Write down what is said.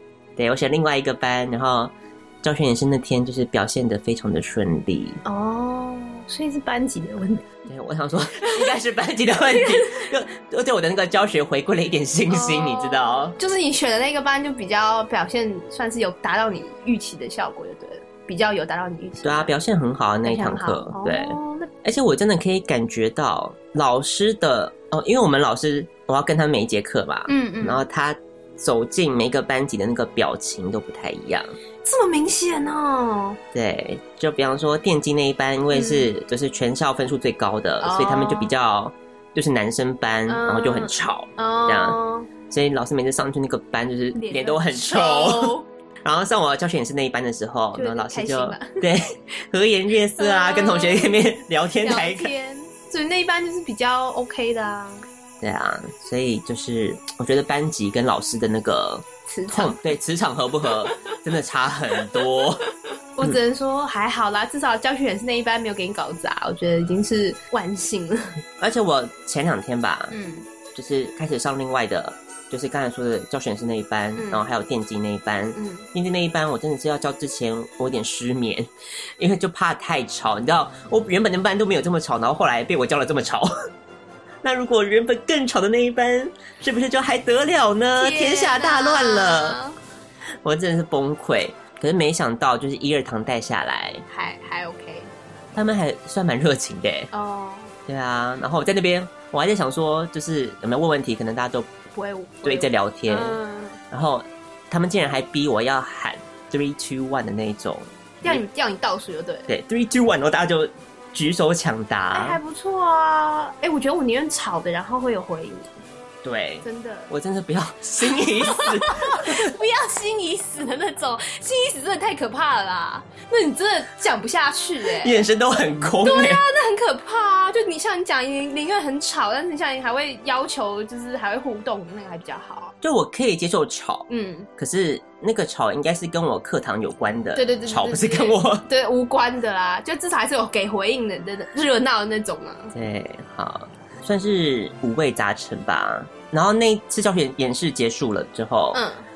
对我选另外一个班，然后教学演示那天就是表现的非常的顺利。哦，所以是班级的问题，对，我 想说应该是班级的问题，就就对我的那个教学回归了一点信心，哦你知道？就是你选的那个班就比较表现算是有达到你预期的效果，就对了，比较有达到你预期。对啊，表现很好啊那一堂非常课好，对。哦那而且我真的可以感觉到老师的哦，因为我们老师我要跟他每一节课嘛，嗯嗯，然后他走进每个班级的那个表情都不太一样。这么明显哦，对，就比方说电机那一班，因为是就是全校分数最高的，嗯哦所以他们就比较就是男生班，嗯然后就很吵，这哦样，所以老师每次上去那个班就是脸都很臭。丑， 然后上我教学演示那一班的时候，就有然后点老师开就心吧对和颜悦色啊，嗯跟同学在那边聊天 聊才开天，所以那一班就是比较 OK 的啊，对啊，所以就是我觉得班级跟老师的那个磁痛场。对磁场合不合，真的差很多。 我只能说还好啦，至少教学员是那一班没有给你搞砸，我觉得已经是万幸了。而且我前两天吧，嗯，就是开始上另外的，就是刚才说的教选师那一班，嗯然后还有电机那一班。嗯电机那一班我真的是要教之前我有点失眠，因为就怕太吵。你知道，我原本那班都没有这么吵，然后后来被我教了这么吵。 那如果原本更吵的那一班，是不是就还得了呢？天下大乱了。，我真的是崩溃。可是没想到，就是一二堂带下来，还还 OK 他们还算蛮热情的欸。哦，对啊，然后我在那边，我还在想说，就是有没有问问题，可能大家都不会对在聊天。嗯，然后他们竟然还逼我要喊 three two one 的那种，要你要你倒数就对了。对 three two one，然后大家就举手抢哎、还答。不错啊！哎、我觉得我宁愿吵的，然后会有回应，对，真的我真的不要心 已死。不要心已死的那种，心已死真的太可怕了啦！那你真的讲不下去哎、眼神都很空、欸，那很可怕啊！就你像你讲，你宁愿很吵，但是你像你还会要求，就是还会互动，那个还比较好。就我可以接受吵，嗯，可是那个吵应该是跟我课堂有关的，对对对对吵对不是对跟我对，无关的啦，就至少还是有给回应的，那那热闹的那种啊。对，好，算是五味杂陈吧。然后那一次教学演示结束了之后，嗯